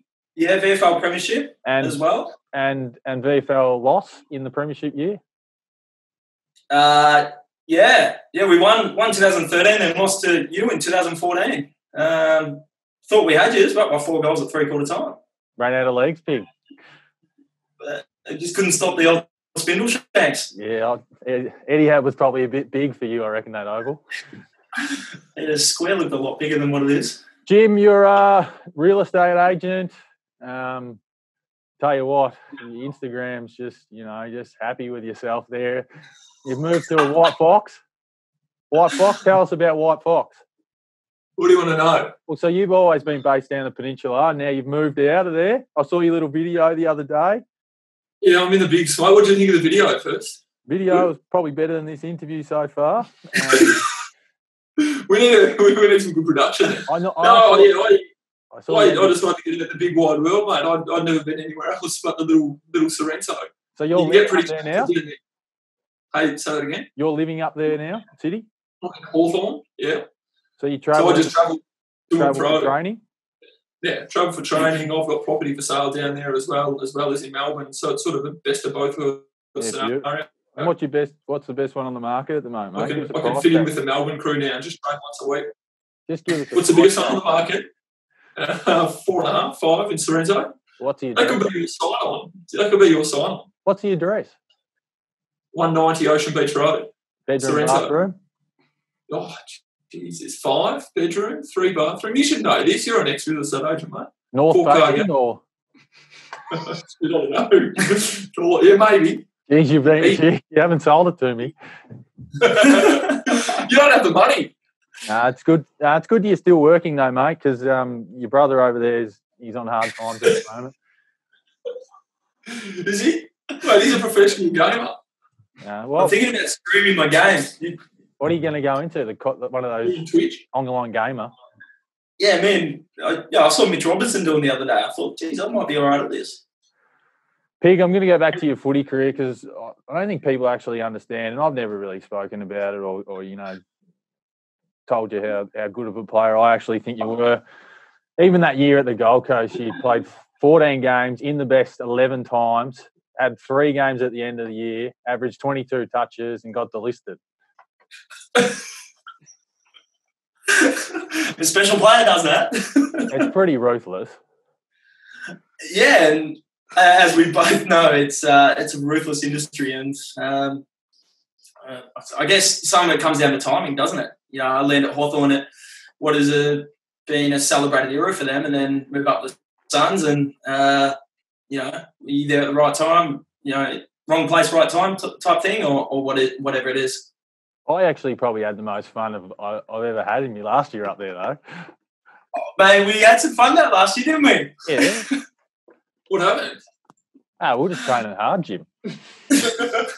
Yeah, VFL Premiership as and well. and and VFL loss in the Premiership year. Uh, yeah, yeah, we won won 2013 and lost to you in 2014. Um, thought we had you, but by four goals at three quarter time. Ran out of legs, pig. It just couldn't stop the old spindle shanks. Yeah, Eddie Hat was probably a bit big for you, I reckon, that oval. Yeah, square looked a lot bigger than what it is. Jim, you're a real estate agent. Um, tell you what, Instagram's just, you know, just happy with yourself there. You've moved to a White Fox. White Fox, tell us about White Fox. What do you want to know? Well, so you've always been based down the peninsula. Now you've moved out of there. I saw your little video the other day. Yeah, I'm in the big smoke. What do you think of the video first? Video was probably better than this interview so far. Um, We need, a, we need some good production. I, know, I, No, yeah, I, I saw I, I just like to get into the big wide world, mate. I'd, I'd never been anywhere else but the little little Sorrento. so You you're get living pretty up there now. Hey, say that again. You're living up there now, city. Hawthorn, yeah. So you travel? So I just travel to and travel for fro. training. Yeah, travel for training. I've got property for sale down there as well, as well as in Melbourne. So it's sort of the best of both worlds Yeah, scenario. And what's your best? What's the best one on the market at the moment? I can, Give us a I can fit in with the Melbourne crew now just train once a week. Just give us. a What's the biggest one on the market? Uh, four and a half, five in Sorrento. What's your That could be your sign on. That could be your sign on. What's the address? 190 Ocean Beach Road. Bedroom, Sorrento. bathroom. Oh, Jesus. Five bedroom, three bathroom. You should know this. You're an ex real estate agent, mate. North car, facing or? I don't know. yeah, maybe. Geez, you've been, Hey. you haven't sold it to me. you don't have the money. Uh, it's good. Uh, it's good you're still working though, mate, because um, your brother over there is he's on hard times at the moment. Is he? Mate, he's a professional gamer. Uh, I'm thinking about streaming my games. You- what are you going to go into? The one of those Twitch. online gamer. Yeah, man. I, yeah, I saw Mitch Robinson doing the other day. I thought, geez, I might be all right at this. Pig, I'm going to go back to your footy career because I don't think people actually understand, and I've never really spoken about it or, or you know, told you how, how good of a player I actually think you were. Even that year at the Gold Coast, you played 14 games in the best 11 times, had three games at the end of the year, averaged 22 touches, and got delisted. A special player does that. It's pretty ruthless. yeah, and uh, as we both know, it's uh, it's a ruthless industry, and um, uh, I guess some of it comes down to timing, doesn't it? You know, I land at Hawthorn at what has a, been a celebrated era for them, and then move up the Suns, and uh, you know, there at the right time. You know, wrong place, right time t- type thing, or, or what it, whatever it is. I actually probably had the most fun of I, I've ever had in my last year up there, though. Mate, we had some fun that last year, didn't we? Yeah. What happened? ah, we're just training hard, Jim.